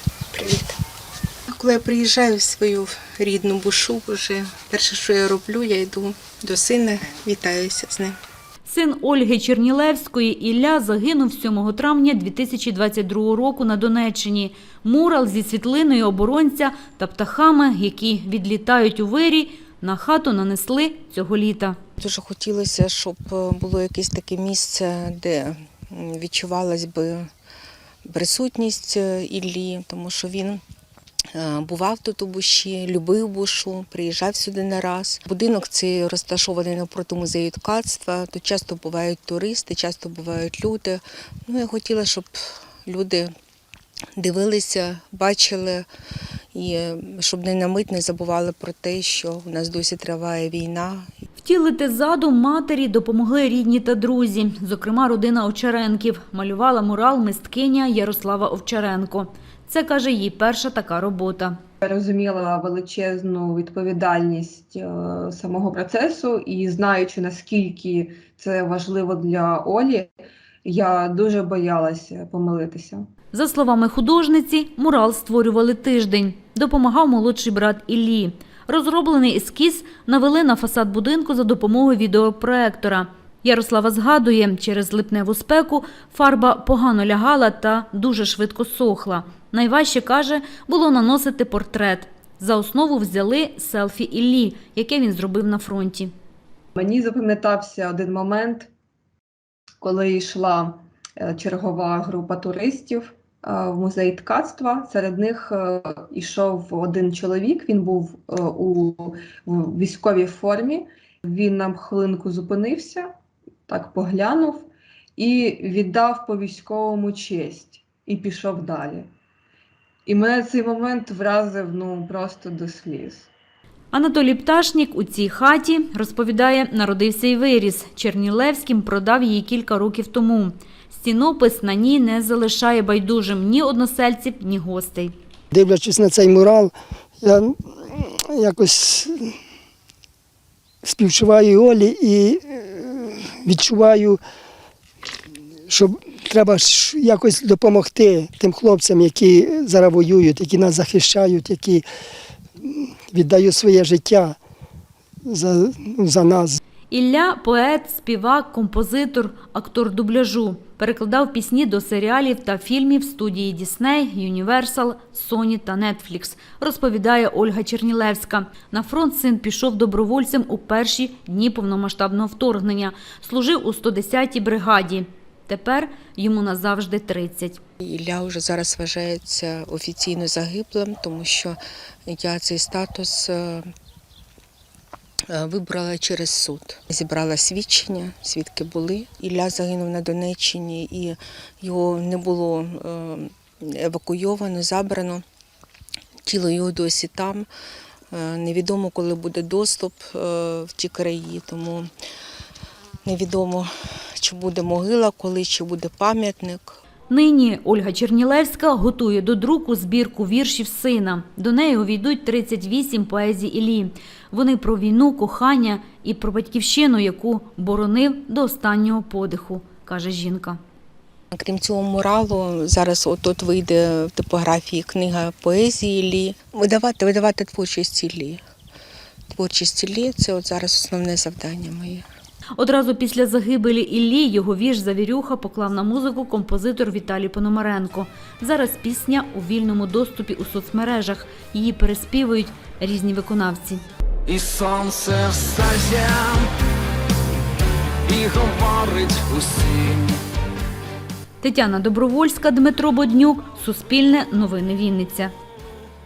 Привіт. Коли я приїжджаю в свою рідну бушу, вже перше, що я роблю, я йду до сина, вітаюся з ним. Син Ольги Чернілевської Ілля загинув 7 травня 2022 року на Донеччині. Мурал зі світлиною оборонця та птахами, які відлітають у вирі, на хату нанесли цього літа. Дуже хотілося, щоб е, було якесь таке місце, де відчувалась би присутність е, Іллі, тому що він е, бував тут у буші, любив бушу, приїжджав сюди не раз. Будинок цей розташований навпроти музею ткацтва. Тут часто бувають туристи, часто бувають люди. Ну, я хотіла, щоб люди дивилися, бачили і е, щоб не на мить не забували про те, що у нас досі триває війна, Втілити задум матері допомогли рідні та друзі, зокрема родина Овчаренків. Малювала мурал мисткиня Ярослава Овчаренко. Це, каже, її перша така робота. Я розуміла величезну відповідальність е, самого процесу і знаючи наскільки це важливо для Олі, я дуже боялася помилитися. За словами художниці, мурал створювали тиждень. Допомагав молодший брат Іллі. Розроблений ескіз навели на фасад будинку за допомогою відеопроектора. Ярослава згадує, через липневу спеку фарба погано лягала та дуже швидко сохла. Найважче, каже, було наносити портрет. За основу взяли селфі Іллі, яке він зробив на фронті. Мені запам'ятався один момент, коли йшла е, чергова група туристів в музей ткацтва. Серед них е, йшов один чоловік. Він був е, у військовій формі. Він нам хвилинку зупинився, так поглянув і віддав по військовому честь і пішов далі. І мене цей момент вразив ну просто до сліз. Анатолій Пташнік у цій хаті, розповідає, народився і виріс. Чернілевським продав її кілька років тому. Стінопис на ній не залишає байдужим ні односельців, ні гостей. Дивлячись на цей мурал, я якось співчуваю Олі і е, відчуваю, що треба якось допомогти тим хлопцям, які зараз воюють, які нас захищають, які віддають своє життя за, ну, за нас. Ілля – поет, співак, композитор, актор дубляжу. Перекладав пісні до серіалів та фільмів студії Дісней, Юніверсал, Соні та Нетфлікс, розповідає Ольга Чернілевська. На фронт син пішов добровольцем у перші дні повномасштабного вторгнення. Служив у 110-й бригаді. Тепер йому назавжди 30. Ілля вже зараз вважається офіційно загиблим, тому що я цей статус е, вибрала через суд. Зібрала свідчення, свідки були. Ілля загинув на Донеччині і його не було е, евакуйовано, забрано. Тіло його досі там. Е, Невідомо, коли буде доступ е, в ті краї, тому невідомо, чи буде могила, коли, чи буде пам'ятник. Нині Ольга Чернілевська готує до друку збірку віршів сина. До неї увійдуть 38 поезій Іллі. Вони про війну, кохання і про батьківщину, яку боронив до останнього подиху, каже жінка. Крім цього муралу, зараз от от вийде в типографії книга поезії Іллі. Видавати, видавати творчість Іллі. Творчість Іллі – це от зараз основне завдання моє. Одразу після загибелі Іллі його вірш «Завірюха» поклав на музику композитор Віталій Пономаренко. Зараз пісня у вільному доступі у соцмережах. Її переспівують різні виконавці. І сонце встає і говорить усім. Тетяна Добровольська, Дмитро Боднюк, Суспільне, Новини Вінниця.